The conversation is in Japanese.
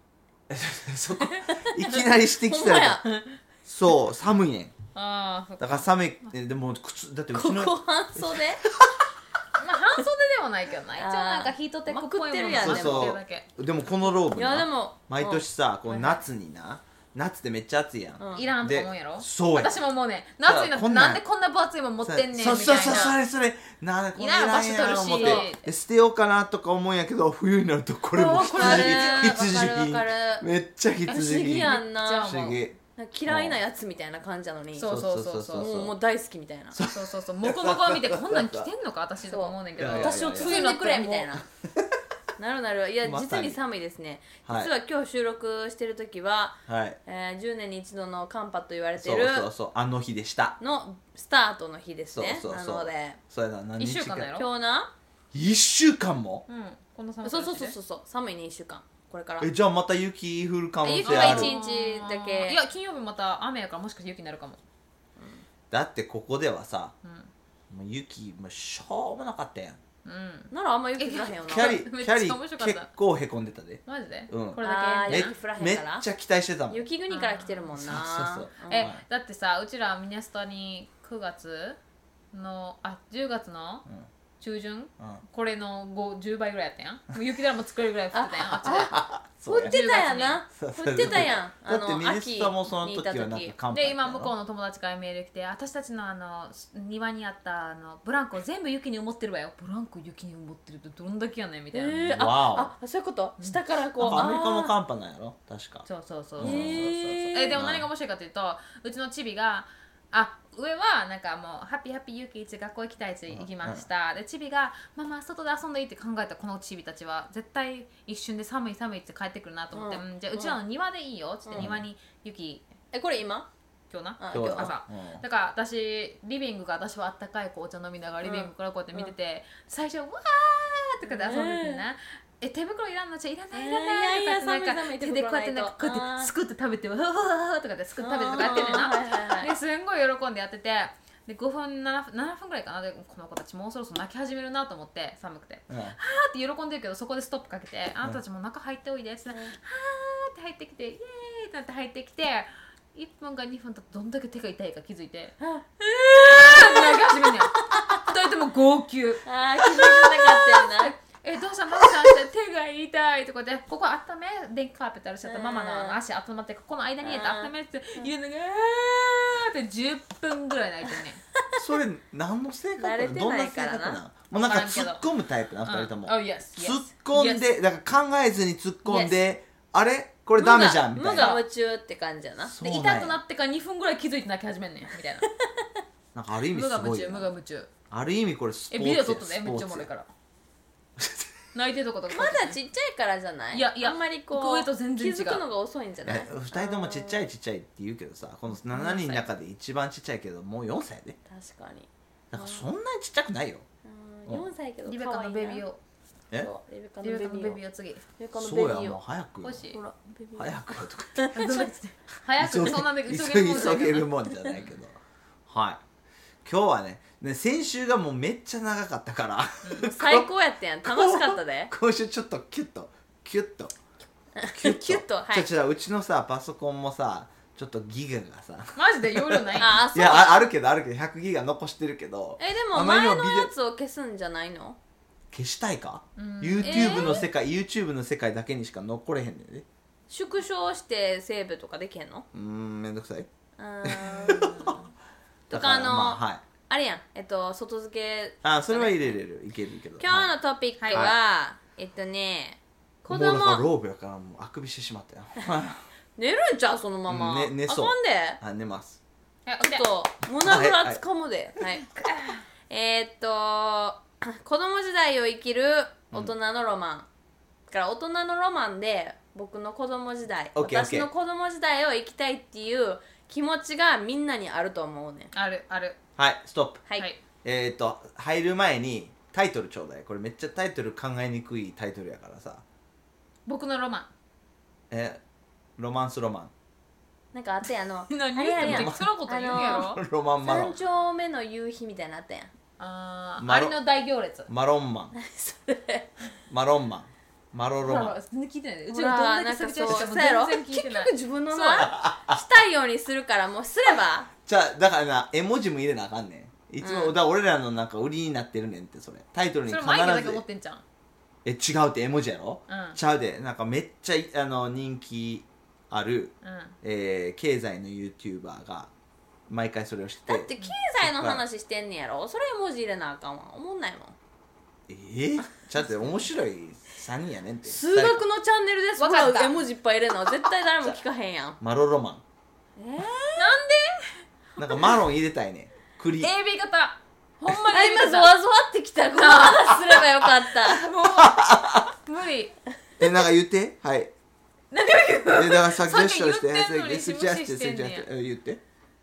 そこいきなりしてきほんまたやらそう寒いねんああそっかだから寒いえでも靴だってうこちのこ半袖まあ半袖ではないけどな一応なんかヒートテックっぽいものまそうくってるやん持ってそるだけうでもこのローブいやなでも毎年さこはういはい夏にな夏ってめっちゃ暑いやん、うんいらんと思うんやろでそうや私ももうね夏になそってうこんなんなんでこんな分厚いもん持ってんねんみたいそなうそうそうそれそれなあこんないいなら場ん所やろ思っ取るしてで捨てようかなとか思うんやけど冬になるとこれもわ必か需る品必需わかるわ品かるめっちゃ必不需思議や品んめっちゃな思う不思議なんか嫌いなやつみたいな感じなのにそうそうそそうそううそうもうもう大好きみたいなそうそうそうそうモコモコは見てこんなん着てんのか私とか思うねんけどそういやいやいや私を包んでくれみたいな なるなるいやまさ実にに寒いですねはい実は今日収録してる時ははいえー10年に一度の寒波と言われてそいうるそうそうあの日でしたのスタートの日ですねそうそうなそうのでそうやな何日一週間だよ今日な一週間もうんこんな寒さそうのそう時そうそうそう寒いね1週間これからえじゃあまた雪降る可能で性雪あがる一日だけあーいや金曜日また雨やからもしかして雪になるかもだってここではさうんもう雪もうしょうもなかったやんうんならあんま雪降らへんよなキャリキめっちャゃリ面白かった結構へこんでたでマジでうんこれだあーけめや雪降らへんめっからちゃ期待してたもん雪国から来てるもんなそうそうそううんえはいだってさうちらミネストに9月のあ10月のうん中旬うんこれの5 10倍ぐらいや ったやんもう雪だるま作れるぐらい降ってたやんあっちでそ降うやってたやなそうそう降ってたやん だってミネストもその時はなんか乾杯で今向こうの友達からメール来て私たちのあのす庭にあったあのブランコ全部雪に埋もってるわよブランコ雪に埋もってるってどんだけやねんみたいな、えーわああそういうこと下からこなうんかアメリカもあカンパなんやろ確かそうそうそううんそうそうそうそう、へーえでも何が面白いかというとうちのチビがあ上はなんかもう「ハッピーハッピーユキいち学校行きたい」いち行きましたでチビが「ママ外で遊んでいい」って考えたこのチビたちは絶対一瞬で寒い寒いって帰ってくるなと思って「ううんんじゃあうちらの庭でいいよ」っつってうん庭に雪ーえこれ今今日な今あ日今日朝うんだから私リビングが私はあったかいこうお茶飲みながらリビングからこうやって見てて、最初「わー!」とかで遊んでてな。え手袋いらんのじゃいらないいらないえーといやいやかってなんか寒い寒い手でこうやってなんかこ手う袋なやっいとあーてすくって食べてわーわーわーとかで、すくって食べてとかやってんねんあーはいはいはないですんごい喜んでやっててで5分 7, 7分ぐらいかなでこの子たちもうそろそろ泣き始めるなと思って寒くてうんって喜んでるけどそこでストップかけて「あなたたちもう中入っておいで」っつって「はーって入ってきて「イエーイ!」ってなって入ってきて1分か2分とどんだけ手が痛いか気づいて「うー!」って泣き始めるのよ2人とも号泣あー気づいてなかったよなえどうしたママさんって手が痛いとかでここ温め電気カーペットあるしちゃったうんママのあの足温まってここの間に入れてうん温めるって言うのが「あー!」って10分ぐらい泣いてるねそれ何の性格な慣れのてどんなない性から格ななのもうなんかわからんけ突どっ込むタイプな2人ともうんあ yes, yes, 突っ込ん yes でだから考えずに突っ込んであれこれダメじゃんみ無たい我な夢中って感じやなそでうな痛んくやなってから2分ぐらい気づいて泣き始めんねん みたいななんかある意味無す我ごい夢中よ無な我夢中ある意味これスポーえツビデやオ撮ったねスポめーっちツゃおもろいからえ泣いてるとことかまだちっちゃいからじゃないいやいやあんまりここうういうと全然違う気づくのが遅いんじゃない2人ともちっちゃいちっちゃいって言うけどさこの7人の中で一番ちっちゃいけどもう4歳やで確かにだからそんなにちっちゃくないようん4歳やけどリベカのベビーををえリベカのリベベビカのベーをビーを 次リベカのベビそうやーもうを早く欲しいほらベビーを早くよとかあどうやって早急くげそんなんで急急げぎるもんじ急ゃないげるもんじゃないけどはい今日はねね先週がもうめっちゃ長かったから最高やったやん楽しかっ たで今週ちょっとキュッとキュッとキュッと キュッとはいちょちょうちのさパソコンもさちょっとギガがさマジで容量ないああいそうやああるけどあるけど100ギガ残してるけどえであもまり前にものビデオやつを消すんじゃないの消したいか、うん YouTube の世界、YouTube の世界だけにしか残れへんねんで縮小してセーブとかできへんのうーんめんどくさいう ーんとだかあのまあ、はいあれやんえっと外付けあそれは入れれるいけるけど今日はのトピックは、えっとね子供もうだからローブやからもうあくびしてしまったよ寝るんちゃうそのまま、うんね寝そうあかんであ寝ますはい起きてちょっと胸ぐらつかむではい、えーっと 子供時代を生きる大人のロマン、だから大人のロマンで僕の子供時代 OK 私の OK 子供時代を生きたいっていう気持ちがみんなにあると思うねんあるあるはいストップはい、えっ、ー、と入る前にタイトルちょうだいこれめっちゃタイトル考えにくいタイトルやからさ僕のロマンえロマンスロ マなんかあったやんあの何あれや言んっても適当なこと言うんやろンロマンマロン 三丁目の夕日みたいなのあったやんあーマアロリの大行列マロンマンそれマロンマンマロロマン全然聞いてないでうほちららどんなだんけ削か除そうしてもそうやろ全然聞い結てない局自分のそうなしたいようにするからもうすればじゃあだからな絵文字も入れなあかんねんいつも、うだんから俺らのなんか売りになってるねんってそれタイトルにそれ必マイケだけず持ってんじゃんえ違うって絵文字やろ、うんちゃうでなんかめっちゃいあの人気ある、うんえー経済の YouTuber が毎回それをしてだって経済の話してんねやろそれ文字入れなあかんわ思んないもんえー、ちゃうって面白い3人やねんって数学二の人チャンネルですわかったほら絵文字いっぱい入れる の絶対誰も聞かへんやんマロロマえー、ンなんかマロン入れたいねん栗 AB 型ほんまにあ AB 今ゾ型ワゾワってきたこの話すればよかったもう無理えなんか言ってはい何をえだからさっきさっジきェスチャーして言ってんのにはいスジェスチャーして無視してんねやスジェスチャーしてえ言って